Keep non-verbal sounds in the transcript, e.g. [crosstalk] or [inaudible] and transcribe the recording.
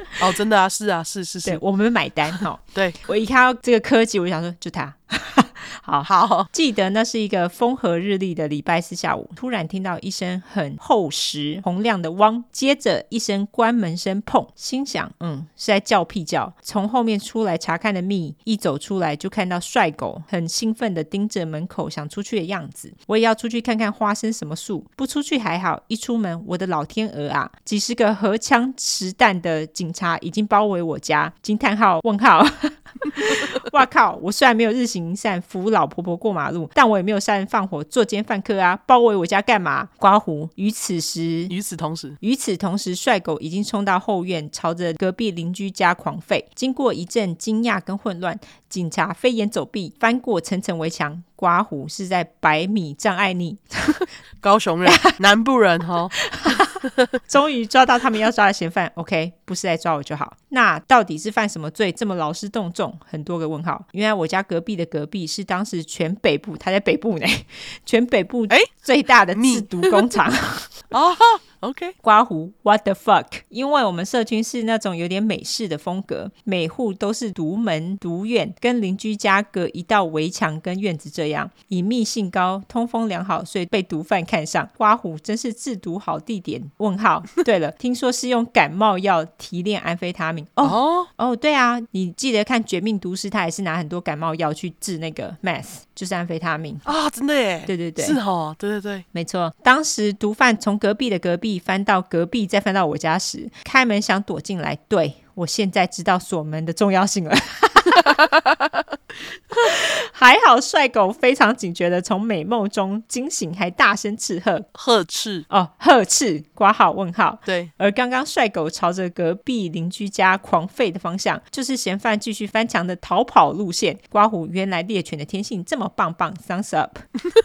哦，真的啊，是啊，是是对是，我们买单哈。对，我一看到这个柯基，我就想说，就它。好，好，记得那是一个风和日丽的礼拜四下午，突然听到一声很厚实、洪亮的“汪”，接着一声关门声“砰”，心想：“嗯，是在叫屁叫。”从后面出来查看的蜜一走出来，就看到帅狗很兴奋地盯着门口想出去的样子。我也要出去看看花生什么树，不出去还好，一出门，我的老天鹅啊！几十个荷枪实弹的警察已经包围我家。惊叹号！问号！哇靠！我虽然没有日行一善扶老婆婆过马路，但我也没有杀人放火、作奸犯科啊！包围我家干嘛？刮胡。于此时。与此同时，与此同时，帅狗已经冲到后院，朝着隔壁邻居家狂吠。经过一阵惊讶跟混乱，警察飞檐走壁，翻过层层围墙。刮胡是在百米障碍内，高雄 [laughs] 人，南部人哈，终于抓到他们要抓的嫌犯。OK，不是来抓我就好。那到底是犯什么罪这么劳师动众？很多个问号。原来我家隔壁的隔壁是当时全北部，他在北部呢，全北部哎最大的你制毒工厂。啊哈，OK，刮胡，What the fuck？因为我们社区是那种有点美式的风格，每户都是独门独院，跟邻居家隔一道围墙跟院子这样，隐秘性高，通风良好，所以被毒贩看上。刮胡真是制毒好地点？问号。 [laughs] 对了，听说是用感冒药提炼安非他命。哦哦，哦，对啊，你记得看《绝命毒师》，他也是拿很多感冒药去治那个 meth，就是安非他命。啊，真的耶，对对对，是哦，对对对，没错，当时毒贩从隔壁的隔壁翻到隔壁，再翻到我家时，开门想躲进来。对我现在知道锁门的重要性了。 [laughs] 还好，帅狗非常警觉的从美梦中惊醒，还大声斥喝呵斥，：“哦，呵斥！”挂号问号。对，而刚刚帅狗朝着隔壁邻居家狂吠的方向，就是嫌犯继续翻墙的逃跑路线。刮胡原来猎犬的天性这么棒棒，thumbs up。